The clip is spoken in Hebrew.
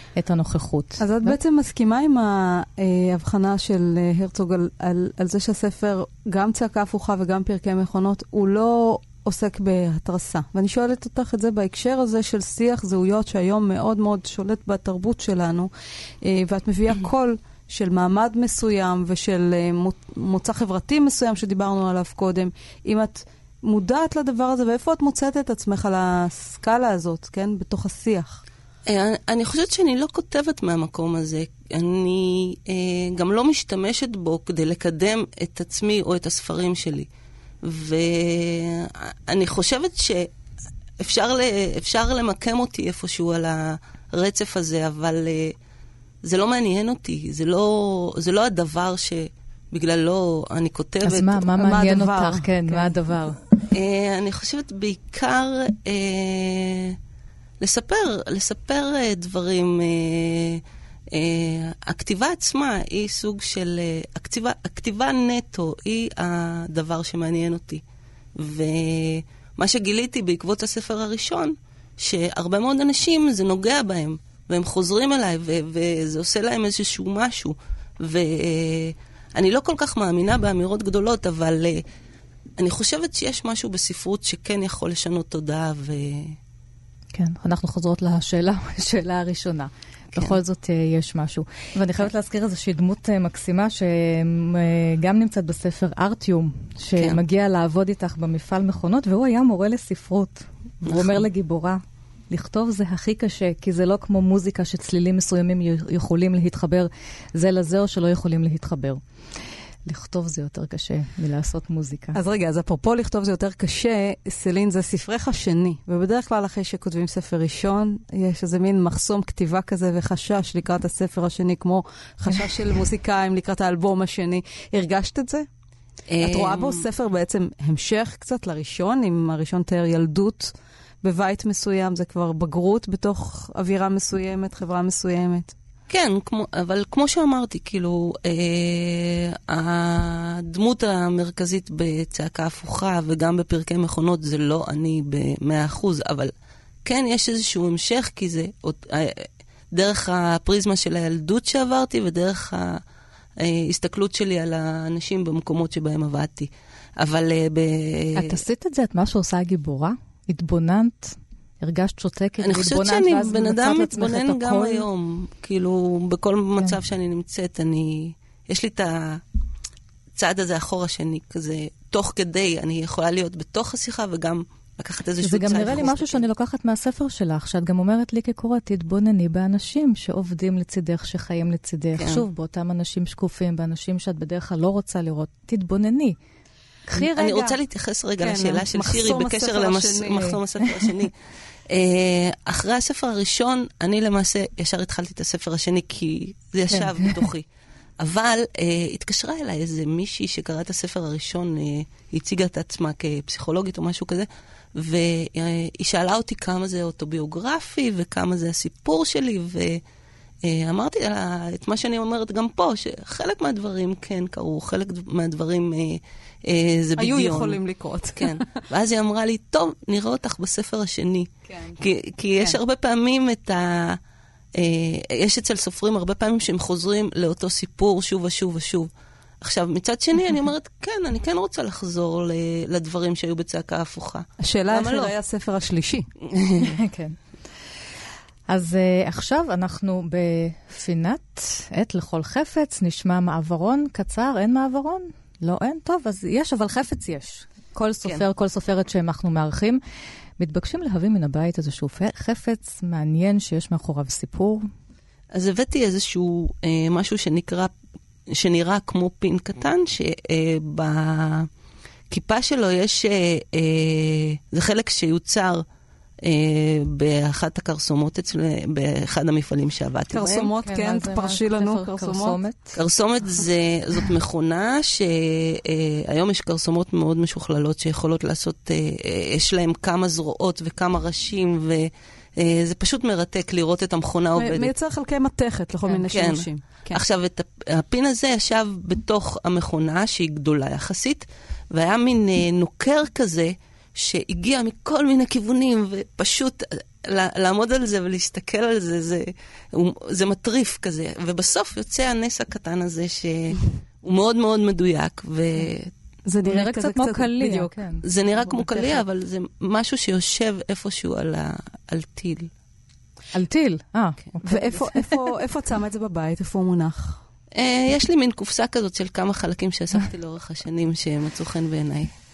את הנוכחות. אז את ו... בעצם מסכימה עם ההבחנה של הרצוג על, על, על זה שהספר, גם צעקה הפוכה וגם פרקי מכונות, הוא לא עוסק בהתרסה. ואני שואלת אותך את זה בהקשר הזה של שיח זהויות שהיום מאוד מאוד שולט בתרבות שלנו, uh, ואת מביאה קול. של מעמד מסוים ושל uh, מוצא חברתי מסוים שדיברנו עליו קודם, אם את מודעת לדבר הזה, ואיפה את מוצאת את עצמך על הסקאלה הזאת, כן? בתוך השיח. אה, אני חושבת שאני לא כותבת מהמקום הזה. אני אה, גם לא משתמשת בו כדי לקדם את עצמי או את הספרים שלי. ואני חושבת שאפשר למקם אותי איפשהו על הרצף הזה, אבל אה, זה לא מעניין אותי, זה לא, זה לא הדבר שבגללו אני כותבת. אז מה, מה מעניין מה אותך? כן, כן, מה הדבר? uh, אני חושבת בעיקר uh, לספר, לספר uh, דברים. Uh, uh, הכתיבה עצמה היא סוג של... הכתיבה, הכתיבה נטו היא הדבר שמעניין אותי. ומה שגיליתי בעקבות הספר הראשון, שהרבה מאוד אנשים זה נוגע בהם. והם חוזרים אליי, ו- וזה עושה להם איזשהו משהו. ואני לא כל כך מאמינה באמירות גדולות, אבל אני חושבת שיש משהו בספרות שכן יכול לשנות תודעה ו... כן, אנחנו חוזרות לשאלה, השאלה הראשונה. כן. בכל זאת אה, יש משהו. ואני חייבת להזכיר איזושהי דמות אה, מקסימה שגם נמצאת בספר ארטיום, שמגיע כן. לעבוד איתך במפעל מכונות, והוא היה מורה לספרות. נכון. הוא אומר לגיבורה, לכתוב זה הכי קשה, כי זה לא כמו מוזיקה שצלילים מסוימים יכולים להתחבר זה לזה או שלא יכולים להתחבר. לכתוב זה יותר קשה מלעשות מוזיקה. אז רגע, אז אפרופו לכתוב זה יותר קשה, סלין, זה ספרך השני, ובדרך כלל אחרי שכותבים ספר ראשון, יש איזה מין מחסום כתיבה כזה וחשש לקראת הספר השני, כמו חשש של מוזיקאים לקראת האלבום השני. הרגשת את זה? את רואה בו ספר בעצם המשך קצת לראשון, אם הראשון תיאר ילדות. בבית מסוים, זה כבר בגרות בתוך אווירה מסוימת, חברה מסוימת. כן, כמו, אבל כמו שאמרתי, כאילו, אה, הדמות המרכזית בצעקה הפוכה וגם בפרקי מכונות זה לא אני במאה אחוז, אבל כן, יש איזשהו המשך, כי זה אה, דרך הפריזמה של הילדות שעברתי ודרך ההסתכלות שלי על האנשים במקומות שבהם עבדתי. אבל אה, ב... את עשית את זה? את מה שעושה הגיבורה? התבוננת? הרגשת שותקת אני חושבת שאני בן אדם מתבונן גם היום. כאילו, בכל כן. מצב שאני נמצאת, אני... יש לי את הצעד הזה אחורה שאני כזה, תוך כדי, אני יכולה להיות בתוך השיחה וגם לקחת איזשהו צעד. זה גם נראה לי משהו שאני לוקחת מהספר שלך, שאת גם אומרת לי כקוראת, תתבונני באנשים שעובדים לצידך, שחיים לצידך. כן. שוב, באותם אנשים שקופים, באנשים שאת בדרך כלל לא רוצה לראות, תתבונני. קחי רגע. אני רוצה להתייחס רגע כן, לשאלה של שירי בקשר למחסום הספר השני. אה, אחרי הספר הראשון, אני למעשה ישר התחלתי את הספר השני, כי זה ישב כן. בתוכי. אבל אה, התקשרה אליי איזה מישהי שקראה את הספר הראשון, אה, הציגה את עצמה כפסיכולוגית או משהו כזה, והיא שאלה אותי כמה זה אוטוביוגרפי וכמה זה הסיפור שלי, ואמרתי לה את מה שאני אומרת גם פה, שחלק מהדברים כן קרו, חלק מהדברים אה, אה, זה בדיון. היו יכולים לקרות. כן. ואז היא אמרה לי, טוב, נראה אותך בספר השני. כן. כי, כי כן. יש הרבה פעמים את ה... אה, יש אצל סופרים הרבה פעמים שהם חוזרים לאותו סיפור שוב ושוב ושוב. עכשיו, מצד שני, אני אומרת, כן, אני כן רוצה לחזור לדברים שהיו בצעקה הפוכה. השאלה איך לא? יראה הספר השלישי. כן. אז uh, עכשיו אנחנו בפינת עת לכל חפץ, נשמע מעברון קצר, אין מעברון? לא, אין? טוב, אז יש, אבל חפץ יש. כל סופר, כן. כל סופרת שאנחנו מארחים, מתבקשים להביא מן הבית איזשהו חפץ מעניין שיש מאחוריו סיפור. אז הבאתי איזשהו אה, משהו שנקרא, שנראה כמו פין קטן, שבכיפה אה, שלו יש, אה, אה, זה חלק שיוצר באחת הכרסומות אצל... באחד המפעלים שעבדתי בהם. כרסומות, כן, כן פרשי לנו, כרסומות. כרסומת זאת מכונה שהיום יש כרסומות מאוד משוכללות שיכולות לעשות, אה, יש להן כמה זרועות וכמה ראשים, וזה פשוט מרתק לראות את המכונה עובדת. מייצר חלקי מתכת לכל כן. מיני כן. שימושים. כן. עכשיו, את הפין הזה ישב בתוך המכונה, שהיא גדולה יחסית, והיה מין אה, נוקר כזה. שהגיע מכל מיני כיוונים, ופשוט לעמוד על זה ולהסתכל על זה, זה, זה מטריף כזה. ובסוף יוצא הנס הקטן הזה, שהוא מאוד מאוד מדויק, ו... זה נראה קצת כמו קליע, בדיוק. כן. זה נראה כמו קליע, אבל זה משהו שיושב איפשהו על, ה, על טיל. על טיל? אה. כן. אוקיי. ואיפה את שמה את זה בבית? איפה הוא מונח? אה, יש לי מין קופסה כזאת של כמה חלקים שאספתי לאורך השנים שמצאו חן בעיניי.